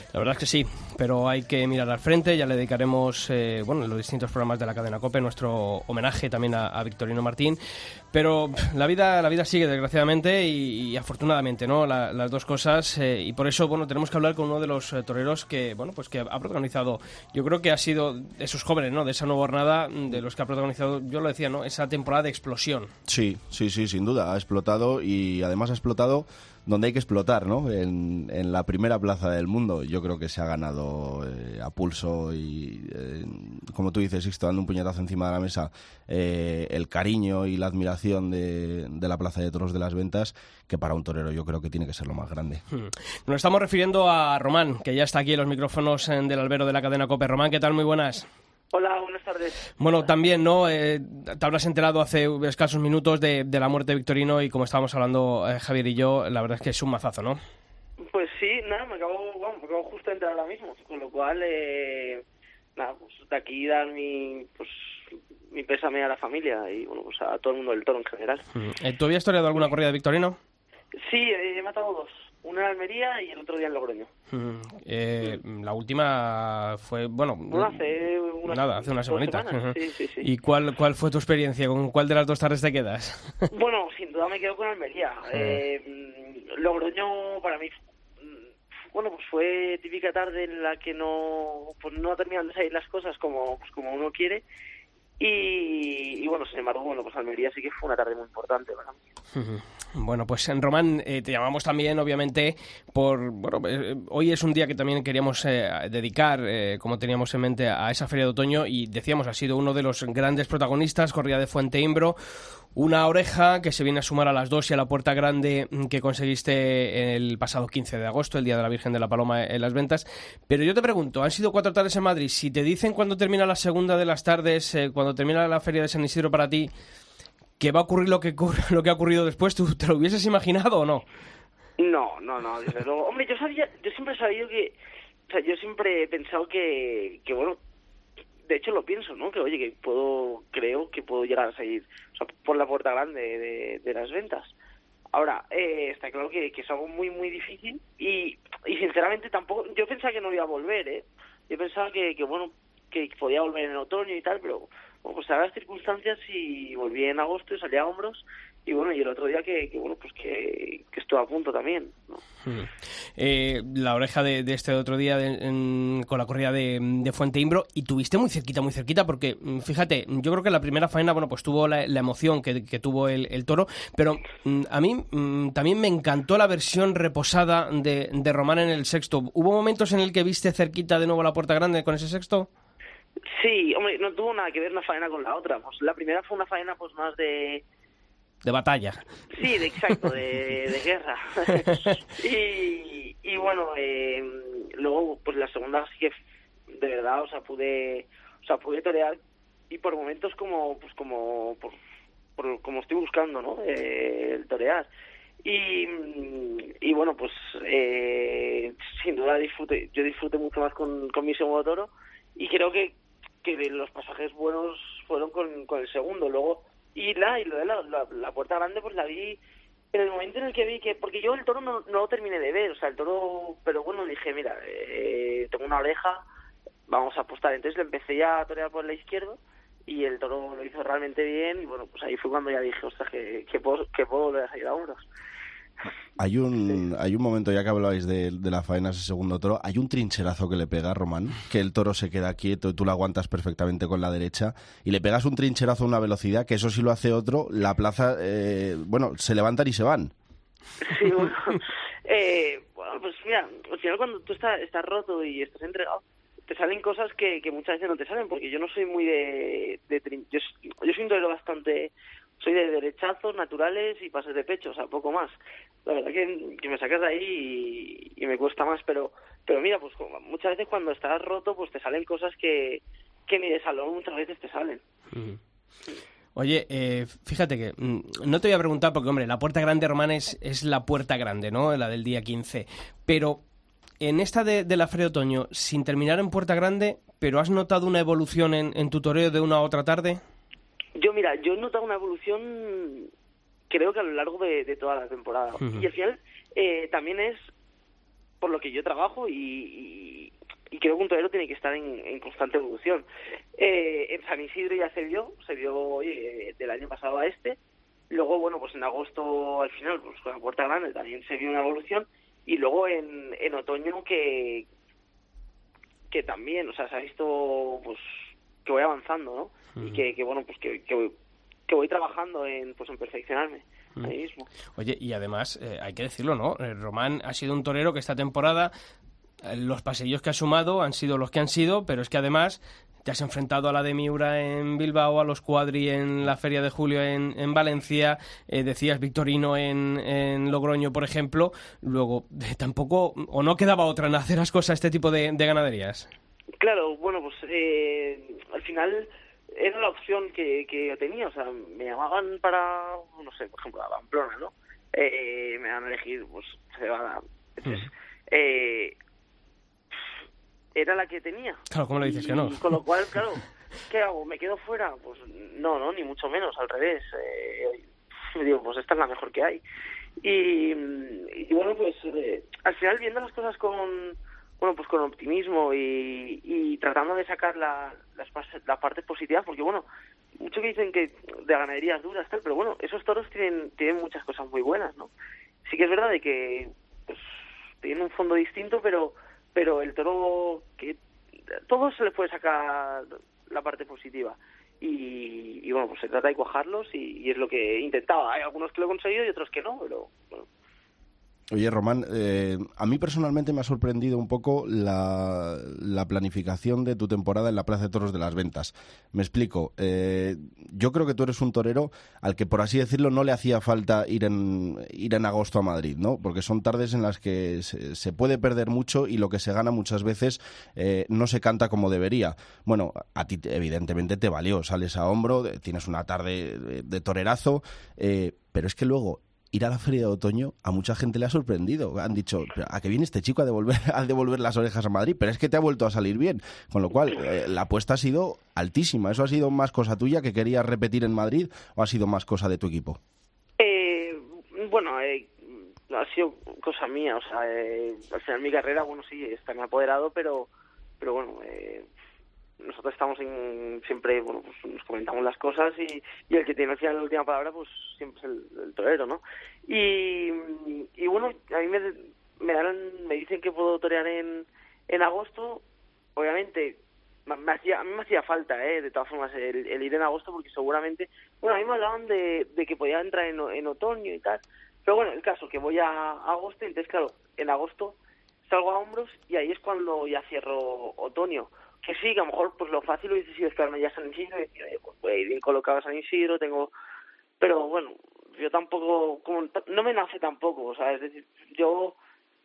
La verdad es que sí, pero hay que mirar al frente. Ya le dedicaremos, eh, bueno, en los distintos programas de la cadena COPE nuestro homenaje también a, a Victorino Martín. Pero la vida, la vida sigue, desgraciadamente y, afortunadamente, ¿no? La- las dos cosas. eh, y por eso, bueno, tenemos que hablar con uno de los eh, toreros que, bueno, pues que ha protagonizado. Yo creo que ha sido de esos jóvenes, ¿no? De esa nueva jornada, de los que ha protagonizado, yo lo decía, ¿no? Esa temporada de explosión. Sí, sí, sí, sin duda, ha explotado y además ha explotado donde hay que explotar, ¿no? En, la primera plaza del mundo. Yo creo que se ha ganado eh, a pulso y, eh, como tú dices, Sixto, dando un puñetazo encima de la mesa, eh, el cariño y la admiración de, la Plaza de Toros de las Ventas, que para un torero yo creo que tiene que ser lo más grande. Nos estamos refiriendo a Román, que ya está aquí en los micrófonos del albero de la cadena COPE. Román, ¿qué tal? Muy buenas. Hola, buenas tardes. Bueno, también, ¿no? Eh, te habrás enterado hace escasos minutos de, de la muerte de Victorino y como estábamos hablando eh, Javier y yo, la verdad es que es un mazazo, ¿no? Pues sí, nada, me acabo, vamos, me acabo justo de entrar ahora mismo, con lo cual, eh, nada, pues de aquí dar mi, pues, mi pésame a la familia y, bueno, pues a todo el mundo del toro en general. Eh, ¿Tú habías toreado alguna corrida de Victorino? Sí, he matado dos, una en Almería y el otro día en Logroño. Mm, eh, la última fue, bueno, Bueno, hace una, nada, hace una semanita. semanas. Sí, sí, sí. ¿Y cuál, cuál fue tu experiencia? ¿Con cuál de las dos tardes te quedas? Bueno, sin duda me quedo con Almería. Eh, Logroño para mí, mm, bueno, pues fue típica tarde en la que no, pues no terminan de salir las cosas como, pues como uno quiere. Y, bueno, sin embargo, bueno, pues Almería sí que fue una tarde muy importante para. Bueno, pues en Román eh, te llamamos también, obviamente, por... Bueno, eh, hoy es un día que también queríamos eh, dedicar, eh, como teníamos en mente, a esa feria de otoño y decíamos, ha sido uno de los grandes protagonistas, corrida de Fuente Imbro, una oreja que se viene a sumar a las dos y a la puerta grande que conseguiste el pasado 15 de agosto, el Día de la Virgen de la Paloma en las ventas. Pero yo te pregunto, han sido cuatro tardes en Madrid, si te dicen cuando termina la segunda de las tardes, eh, cuando termina la feria de San Isidro para ti, que va a ocurrir lo que, lo que ha ocurrido después, ¿tú te lo hubieses imaginado o no? No, no, no, desde luego. Hombre, yo sabía, yo siempre he sabido que, o sea, yo siempre he pensado que, que bueno, de hecho lo pienso, ¿no? Que oye, que puedo, creo que puedo llegar a salir, por la puerta grande de, de las ventas. Ahora, eh, está claro que, que es algo muy, muy difícil y, y sinceramente tampoco, yo pensaba que no iba a volver, ¿eh? Yo pensaba que, que bueno, que podía volver en otoño y tal, pero bueno, pues a las circunstancias y volví en agosto y salí a hombros y bueno, y el otro día que, que bueno, pues que, que estuve a punto también, ¿no? Eh, la oreja de, de este otro día de- en- con la corrida de, de Fuente Imbro y tuviste muy cerquita, muy cerquita, porque mm, fíjate, yo creo que la primera faena, bueno, pues tuvo la, la emoción que, que tuvo el, el toro, pero mm, a mí mm, también me encantó la versión reposada de, de Román en el sexto. ¿Hubo momentos en el que viste cerquita de nuevo la puerta grande con ese sexto? Sí, hombre, no tuvo nada que ver una faena con la otra. Pues la primera fue una faena pues más de... De batalla. Sí, de exacto, de, de guerra. y, y bueno, eh, luego pues la segunda sí que de verdad, o sea, pude, o sea, pude torear y por momentos como, pues como, por, por- como estoy buscando, ¿no? Eh, el torear. Y, y bueno, pues eh, sin duda disfrute, yo disfruté mucho más con, con mi segundo toro y creo que, que los pasajes buenos fueron con, con el segundo. Luego, y la, y lo de la, la, la puerta grande, pues la vi en el momento en el que vi que, porque yo el toro no, no lo terminé de ver, o sea, el toro, pero bueno, dije, mira, eh, tengo una oreja, vamos a apostar. Entonces le empecé ya a torear por la izquierda y el toro lo hizo realmente bien y bueno, pues ahí fue cuando ya dije, ostras, que, que, puedo, que puedo volver a salir a hombros. Hay un, hay un momento, ya que hablabais de, de la faena, ese segundo toro, hay un trincherazo que le pega a Román, que el toro se queda quieto y tú lo aguantas perfectamente con la derecha, y le pegas un trincherazo a una velocidad que eso si lo hace otro, la plaza, eh, bueno, se levantan y se van. Sí, bueno, eh, bueno, pues mira, al final cuando tú estás, estás roto y estás entregado, te salen cosas que, que muchas veces no te salen, porque yo no soy muy de... de trin- yo, yo soy un torero bastante... Soy de derechazos naturales y pases de pecho, o sea, poco más. La verdad que, que me sacas de ahí y, y me cuesta más, pero pero mira, pues como muchas veces cuando estás roto, pues te salen cosas que, que ni de salón muchas veces te salen. Oye, eh, fíjate que mm, no te voy a preguntar porque, hombre, la puerta grande, Román, es, es la puerta grande, ¿no? La del día 15. Pero en esta de, de la Feria Otoño, sin terminar en puerta grande, ¿pero has notado una evolución en, en tu toreo de una a otra tarde? Yo, mira, yo he notado una evolución, creo que a lo largo de, de toda la temporada. Y al final eh, también es por lo que yo trabajo y, y, y creo que un torero tiene que estar en, en constante evolución. Eh, en San Isidro ya se vio, se vio oye, del año pasado a este. Luego, bueno, pues en agosto al final, pues con la Puerta Grande también se vio una evolución. Y luego en, en otoño que, que también, o sea, se ha visto pues que voy avanzando, ¿no? Y que, que bueno, pues que, que, voy, que voy trabajando en pues en perfeccionarme mismo. Oye, y además, eh, hay que decirlo, ¿no? Eh, Román ha sido un torero que esta temporada, eh, los pasillos que ha sumado han sido los que han sido, pero es que además te has enfrentado a la de Miura en Bilbao, a los Cuadri en la Feria de Julio en, en Valencia, eh, decías Victorino en, en Logroño, por ejemplo. Luego, tampoco, o no quedaba otra en hacer ascos a este tipo de, de ganaderías. Claro, bueno, pues eh, al final era la opción que, que yo tenía, o sea, me llamaban para, no sé, por ejemplo, a Pamplona, ¿no? Eh, me van a elegir, pues, Cebada. Entonces, eh, era la que tenía. Claro, ¿cómo le dices Y que no? Con lo cual, claro, ¿qué hago? ¿Me quedo fuera? Pues no, no, ni mucho menos, al revés. Eh, digo, pues esta es la mejor que hay. Y, y bueno, pues eh, al final viendo las cosas con, bueno, pues con optimismo y, y tratando de sacar la, las pas- la parte positiva, porque bueno, mucho que dicen que de ganaderías duras, tal, pero bueno, esos toros tienen, tienen muchas cosas muy buenas, ¿no? Sí que es verdad de que pues, tienen un fondo distinto, pero pero el toro que todo se le puede sacar la parte positiva y, y bueno pues se trata de cuajarlos y, y es lo que intentaba hay algunos que lo he conseguido y otros que no pero bueno, Oye, Román, eh, a mí personalmente me ha sorprendido un poco la, la planificación de tu temporada en la Plaza de Toros de las Ventas. Me explico. eh, yo creo que tú eres un torero al que, por así decirlo, no le hacía falta ir en, ir en agosto a Madrid, ¿no? Porque son tardes en las que se, puede perder mucho y lo que se gana muchas veces eh, no se canta como debería. Bueno, a ti te- evidentemente te valió, sales a hombro, tienes una tarde de, torerazo, pero es que luego ir a la feria de otoño a mucha gente le ha sorprendido. Han dicho, "Pero, ¿a qué viene este chico a devolver, a devolver las orejas a Madrid? Pero es que te ha vuelto a salir bien. Con lo cual, eh, la apuesta ha sido altísima. ¿Eso ha sido más cosa tuya que querías repetir en Madrid o ha sido más cosa de tu equipo? Eh, bueno, eh, ha sido cosa mía, o sea, eh, al final mi carrera, bueno, sí, está en apoderado, pero, pero bueno, eh, nosotros estamos en, siempre, bueno, pues nos comentamos las cosas y, y el que tiene al final la última palabra, pues siempre es el, el torero, ¿no? Y, bueno, a mí me, me, dan, me dicen que puedo torear en, en agosto, obviamente me, hacía, a mí me hacía falta, ¿eh? de todas formas, el, ir en agosto, porque seguramente, bueno, a mí me hablaban de, que podía entrar en, en otoño y tal, pero bueno, el caso que voy a, a agosto, entonces claro, en agosto salgo a hombros y ahí es cuando ya cierro otoño. Que sí, que a lo mejor pues lo fácil hubiese sido esperarme ya a San Isidro y decir, oye, pues voy bien colocado a San Isidro, tengo... Pero bueno, yo tampoco, como no me nace tampoco, o sea, es decir, yo